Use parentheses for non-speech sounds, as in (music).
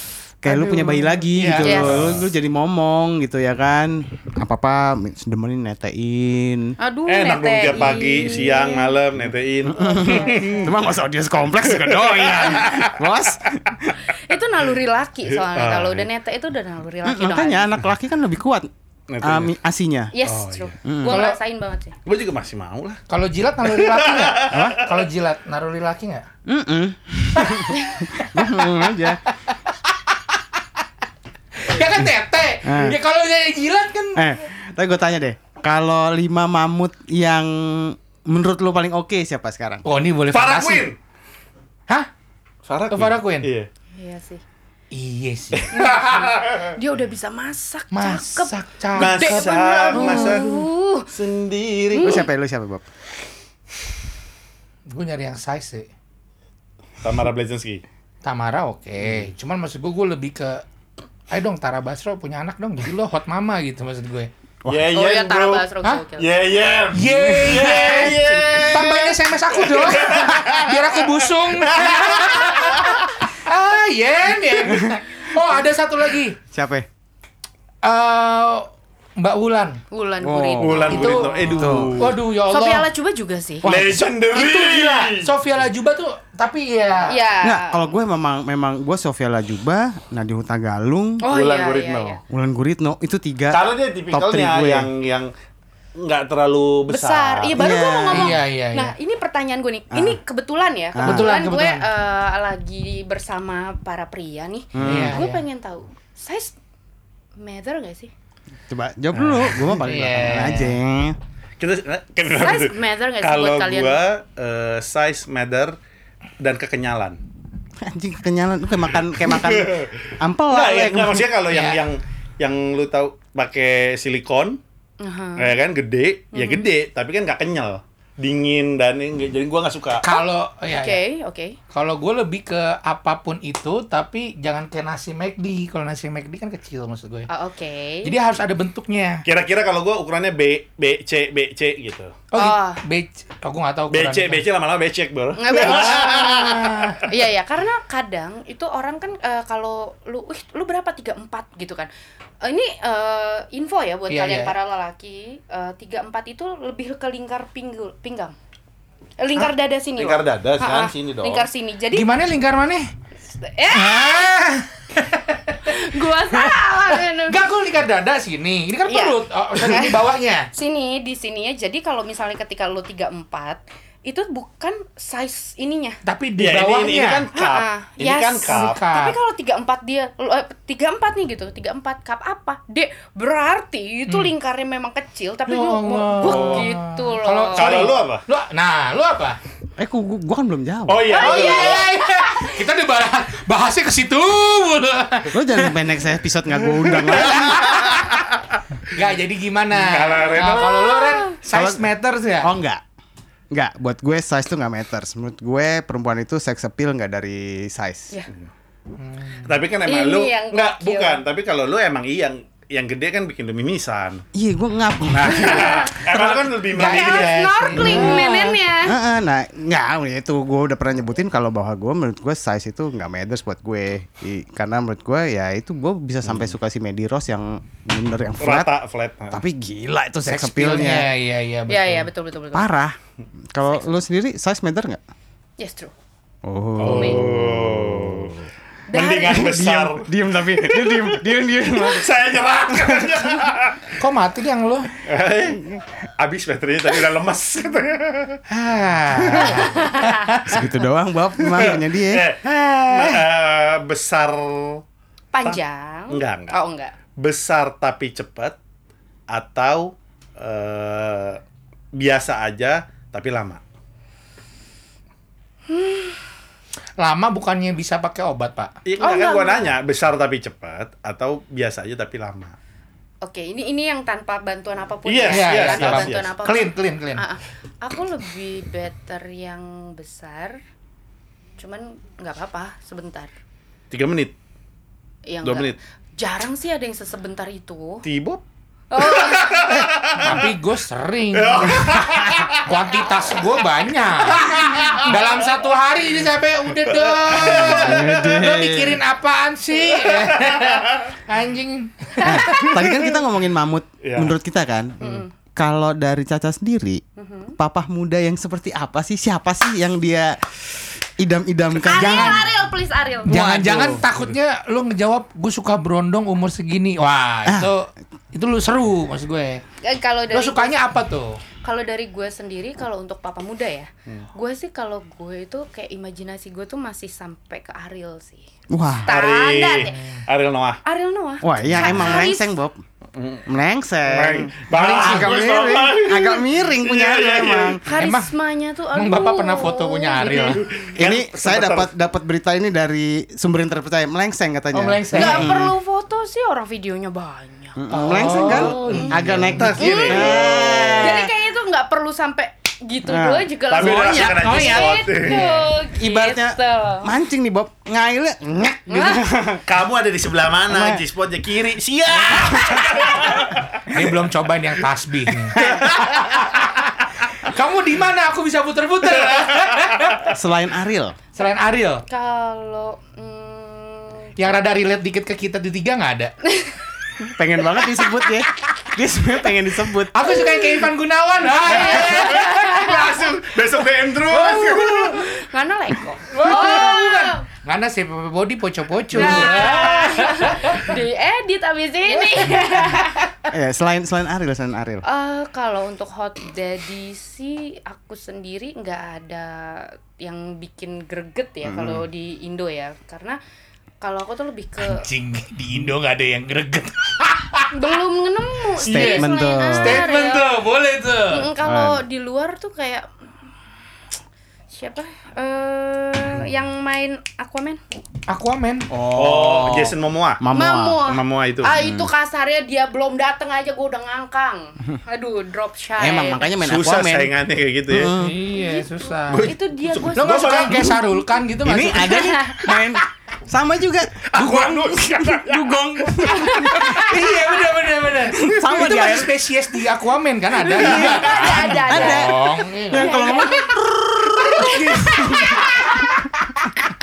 Kayak lu punya bayi lagi Iya. gitu Yes. loh. Lu, lu jadi momong gitu ya kan Apa-apa demenin netein Aduh, Enak dong tiap netein. pagi, siang, malam, netein. Cuma gak usah audius kompleks juga ya. doyan (laughs) Bos Itu naluri laki soalnya (laughs) Ah, kalau iya. udah nete itu udah naluri Mm, laki dong. Makanya anak laki kan lebih kuat Netein. ami- asinya Yes, Oh, true. iya. Gue Kalau- ngerasain banget sih. Gue juga masih mau lah. Kalau jilat naluri laki (laughs) nggak? Kalau jilat naluri laki nggak? Mm-mm. (laughs) Mm-mm aja Ya kan tete. Eh. Ya kalau jadi jilat kan Eh, tapi gue tanya deh, kalau lima mamut yang menurut lu paling oke siapa sekarang? Oh ini boleh Farah fantasi. Queen. Hah? Farah Oh, Farah Queen? Iya. Iya sih. Iya sih. (laughs) Dia udah bisa masak, Masak cakep. cakep. Gede Masak, bener. masak Uh, sendiri. Lu siapa? ya? Lu siapa, Bob? Gue nyari yang size sih. Tamara Blazinski. Tamara oke. Cuman maksud gue gue lebih ke Ayo dong Tara Basro punya anak dong jadi lo hot mama gitu maksud gue. Yeah, Oh ya yeah, Tara bro. Basro Iya, Hah? Iya. gokil. Yeah, yeah. Yeay. Yeah, yeah. Tambahin SMS aku dong. Biar aku (laughs) busung. ah, ya? yen, yen. Oh, ada satu lagi. Siapa? Eh Mbak Wulan. Wulan Oh, Guritno. Wulan itu Guritno, Edu. Tuh. Waduh ya Allah. Sophia Lajuba juga sih. Wah, Eh, Legendary. Itu gila. Sofia Lajuba tuh tapi ya. Iya. Nggak, kalau gue memang memang gue Sofia Lajuba, Nadia Huta Galung, Oh Wulan iya, Guritno. iya, iya. Wulan Guritno itu Nah, tiga. Karena dia top three tipikalnya gue. yang yang nggak terlalu ya. Besar. besar. Iya baru gue Iya. mau ngomong. Iya, iya, Nah, ini pertanyaan gue nih. Ini kebetulan ya. Kebetulan, Kebetulan, gue kebetulan. eh, lagi bersama para pria nih. Iya, gue iya. pengen tahu size matter gak sih? Coba jawab dulu, gue mah paling Iya. belakangan aja. Kita Size matter gak sih kalau buat kalian? gua eh, size matter dan kekenyalan. Anjing kenyalan, lu kayak makan kayak (laughs) makan Eh, ampel Oh, lah. Enggak, ya, kayak enggak maksudnya kalau yang Iya. yang yang lu tahu pakai silikon, Iya, Aha. ya kan gede, ya Hmm. gede, tapi kan nggak kenyal, dingin dan ini, jadi gua nggak suka. Kalau ya, ya. Oke, oke. Kalau gue lebih ke apapun itu, tapi jangan kayak nasi McD. Kalau nasi McD kan kecil maksud gue. Ah, Oke. Jadi harus ada bentuknya. Kira-kira kalau gua ukurannya B B C B C gitu. Oh, Oh. Bec, aku nggak tahu. B ukurannya. C B C lama-lama becek, Bro. Nggak bagus. Iya ya, karena kadang itu orang kan eh, kalau lu, wih, lu berapa tiga empat gitu kan. Eh, ini eh, info ya buat Iya, kalian iya. para lelaki, eh, tiga empat itu lebih ke lingkar pinggul, pinggang. Eh, Lingkar dada sini. Lingkar loh. dada, kan, Ha-ha, sini dong. Lingkar sini. Jadi Gimana lingkar mana? eh Ah, (laughs) gua salah. enggak gue lingkar dada sini. Ini kan Iya. perut. Oh, sorry, ini bawahnya. Sini di sini ya. Jadi kalau misalnya ketika lu tiga empat itu bukan size ininya. Tapi di Ya ini, bawahnya. ini, ini kan cup. Ha-ha, Ini Ah, yes. kan cup. Cup. Tapi kalau 34 dia eh, 34 nih gitu, 34 cup apa? Dek, berarti itu lingkarnya memang kecil tapi Ya lu Allah. buk gitu loh. Kalau- Kalau lu apa? Lu, nah, lu apa? Eh, gua, gua- gua kan belum jawab. Oh iya. Oh, lu- iya, iya, iya. Kita udah bahas, bahasnya ke situ. (laughs) mulu. Lo jangan sampai next episode nggak gue undang (laughs) lagi. Nggak, jadi gimana? Kalau Ren Nah, apa? kalau lu Ren, size Kalau- matters ya? Oh enggak. Enggak, buat gue size tuh nggak matters. Menurut gue perempuan itu sex appeal nggak dari size. Ya. Tapi kan emang Ini lu yang nggak gokil. bukan, tapi kalau lu emang iya yang yang gede kan bikin demi misan. Iya, gue ngap. Nah, Ah. Emang lu kan lebih Nggak, memilih iya. Kayak snorkeling Iya. neneknya. Heeh, nah, nggak itu gue udah pernah nyebutin kalau bahwa gue menurut gue size itu nggak matters buat gue I- karena menurut gue ya itu gue bisa sampai suka si Medi Rose yang bener yang flat rata flat. tapi gila itu sex Sex appeal-nya, appealnya Iya, iya, Iya, iya, betul betul betul. parah kalau lo sendiri size matter nggak Yes, true. oh Oh. Mendingan besar. diem tapi dia diem diem (laughs) diem (laughs) Saya nyerah. (laughs) Kok mati yang lu? Abis baterainya tadi udah lemes katanya. Ah. segitu doang bab emang punya dia Eh, eh, besar Panjang? Enggak, enggak. Oh, enggak. besar tapi cepat atau eh, biasa aja tapi lama. Lama bukannya bisa pakai obat, Pak. Iya, enggak, Oh, kan enggak, gua enggak. nanya, besar tapi cepat atau biasa aja tapi lama. Oke, ini ini yang tanpa bantuan apapun. Yes, ya, yes, tanpa yes, bantuan yes. apapun. iya, Clean, clean, clean. Ah, ah. aku lebih better yang besar. Cuman nggak apa-apa, sebentar. Tiga menit. Yang Dua nggak- menit. Jarang sih ada yang sesebentar itu. Tibo ah. Tapi gue sering. Iya. (laughs) Kuantitas gue banyak. Dalam satu hari ini sampai udah dong. Lo mikirin apaan (laughs) sih? Anjing. Nah, tadi kan kita ngomongin mamut Iya. menurut kita kan. Kalau dari Caca sendiri, Mm-hmm. papah muda yang seperti apa sih? Siapa sih yang dia idam-idamkan? Jangan Ariel, please Ariel. Jangan-jangan takutnya lo ngejawab gue suka berondong umur segini. Wah, itu itu lu seru maksud gue. Eh, Kalau Lo dari sukanya apa tuh? kalau dari gue sendiri kalau untuk papa muda ya, Hmm. gue sih kalau gue itu kayak imajinasi gue tuh masih sampai ke Ariel sih. Wah. Ari Standar ya. Ariel Noah. Ariel Noah. Wah, iya Ka- emang Karis- melengseng, Bob. Melengseng. Eh, Bang, Agak bagus, miring, Bang. agak miring punya Iya, Ariel iya, iya. emang. Karismanya tuh Emang aduh. bapak pernah foto punya (laughs) Ariel? Kan Ini saya sebentar. dapat dapat berita ini dari sumber yang terpercaya, melengseng katanya. Oh, melengseng. Gak perlu foto sih orang videonya banyak. Hmm. Mm, melengseng kan? Oh, iya. Agak naik Eh. tas gini. Eh. Jadi kayaknya tuh nggak perlu sampai gitu Nah, doang juga Tapi udah langsung kena gitu, jackpot. gitu. Ibaratnya mancing nih, Bob. Ngailnya ngek gitu. (laughs) Kamu ada di sebelah Nah. mana? G-spotnya kiri. Siap. Ini belum cobain yang tasbih. nih. Kamu di mana? Aku bisa puter-puter. Selain Ariel, Selain Ariel, Kalau hmm, mm, yang rada relate dikit ke kita di tiga nggak ada. pengen banget disebut ya dia sebenarnya pengen disebut Aku suka yang kayak Ivan Gunawan. Ah, iya. langsung besok DM terus Ngana leko. Oh, (laughs) bukan. Karena si body poco-poco. Nah, diedit abis ini. (laughs) ya selain selain Ariel selain Ariel Eh, kalau untuk hot daddy sih aku sendiri nggak ada yang bikin greget ya kalau di Indo ya karena kalau aku tuh lebih ke Anjing, di Indo nggak ada yang greget. belum nemu Jadi Statement selain tuh. Ariel, Statement tuh, boleh tuh. Mm, kalau di luar tuh kayak siapa eh yang main Aquaman Aquaman. Oh, Jason Momoa. Mamoa Mamoa Mamoa itu. ah itu kasarnya dia belum dateng aja gua udah (laughs) ngangkang aduh drop shot emang makanya main Susah Aquaman saingannya kayak gitu ya. Hmm. Iya, susah. itu dia gua Lo nggak suka yang kayak Sarulkan gitu ini masuk? ada nih main sama juga dugong (laughs) dugong iya, bener bener bener. Sama itu di masih air. spesies di Aquaman kan ada. ada ada ada ada Dong. yang kalau ngomong